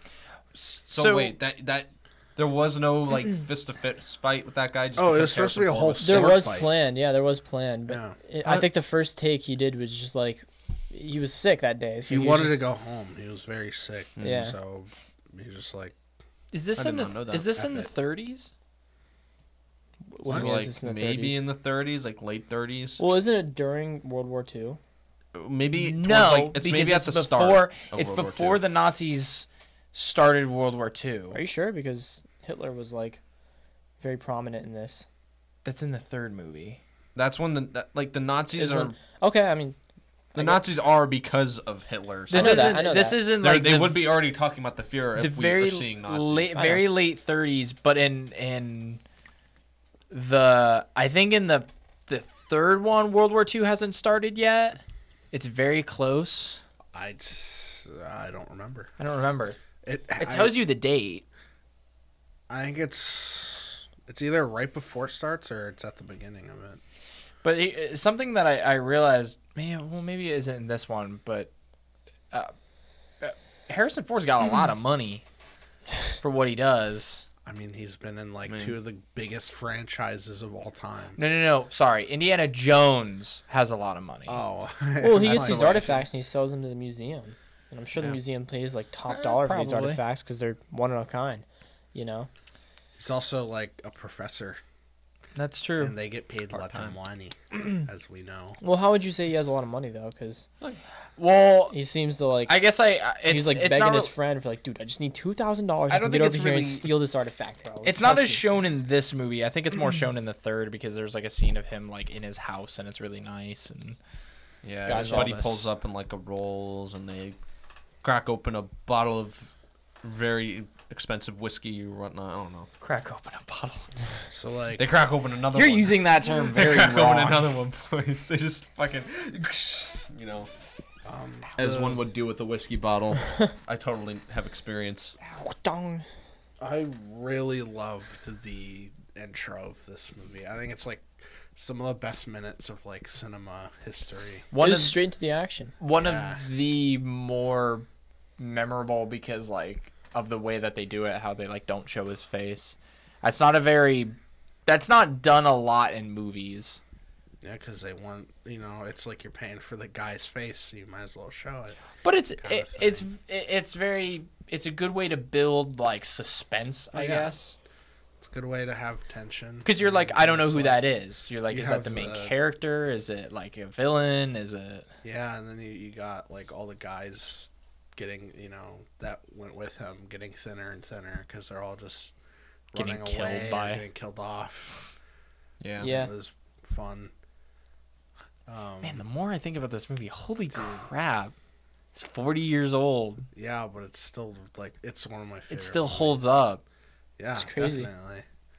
So, So- wait, that that There was no like fist to fist fight with that guy. Just Oh, it because was supposed to be Harrison a whole Ford There sword was fight. plan, yeah, there was plan, but Yeah. it- I Uh, think the first take he did was just like he was sick that day. So He, was wanted just- to go home. He was very sick. Yeah. So he was just like, Is this I in did the not know that. is this in the Epic. 30s? What do you mean, was is this like in the maybe 30s? in the 30s, like late 30s. Well, isn't it during World War II? maybe towards, no, like, it's because maybe at it's the before start. of it's World War before II. the Nazis started World War Are II. you sure? Because Hitler was like very prominent in this. That's in the third movie. That's when the that- like the Nazis Is are when- Okay, I mean, the I get- Nazis are because of Hitler. So This know isn't that, I know this that. isn't they're- like they the- would be already talking about the Fuhrer the if we very are seeing Nazis. late I very late 30s, but in in the I think in the the third one World War II hasn't started yet. It's very close. I, s- I don't remember. I don't remember. It, It I- tells you the date. I think it's it's either right before it starts or it's at the beginning of it. But it, uh, something that I, I realized, man, well, maybe it isn't in this one, but uh, uh, Harrison Ford's got a lot of money for what he does. I mean, he's been in like Man. two of the biggest franchises of all time. No, no, no. Sorry. Indiana Jones has a lot of money. Uh, Oh, well, he I'm gets these sorry. artifacts and he sells them to the museum, and I'm sure the Yeah. museum pays like top Eh, dollar for these probably. artifacts because they're one of a kind. You know, He's also like a professor, That's true. and they get paid lots of money, as we know. well, how would you say he has a lot of money though? Because well, he seems to like I guess I. I- It's, he's like it's begging not his re- friend for like, dude, I just need two thousand dollars. I I don't don't get think over it's here really- and steal this artifact, bro. It's not Trust as me." shown in this movie. I think it's Mm-hmm. more shown in the third because there's like a scene of him like in his house and it's really nice and Yeah, Guys, everybody all this. pulls up in like a rolls, and they crack open a bottle of very expensive whiskey or whatnot. I don't know. crack open a bottle. So like, They crack open another. You're one. using that term They very crack open wrong. another one, boys. They just fucking, you know, um, as the- one would do with a whiskey bottle. I totally have experience. Dong. I really loved the intro of this movie. I think it's like some of the best minutes of like cinema history. One it of was straight into the action. one Yeah. of the more memorable because like of the way that they do it how they like don't show his face that's not a very that's not done a lot in movies Yeah, because they want you know, it's like you're paying for the guy's face, so you might as well show it. but it's Kinda it, it's it, it's very it's a good way to build like suspense i Oh, Yeah. guess. guess It's a good way to have tension. because you're like i don't know who that is you're like you is that have the main the- character is it like a villain is it Yeah, and then you, you got like all the guys getting you know that went with him getting thinner and thinner because they're all just Getting running killed away or by- getting killed off. Yeah. Yeah. it was fun. Um, man the more i think about this movie holy crap it's 40 years old yeah, but it's still like it's one of my favorite. it still holds up yeah, it's crazy. Definitely.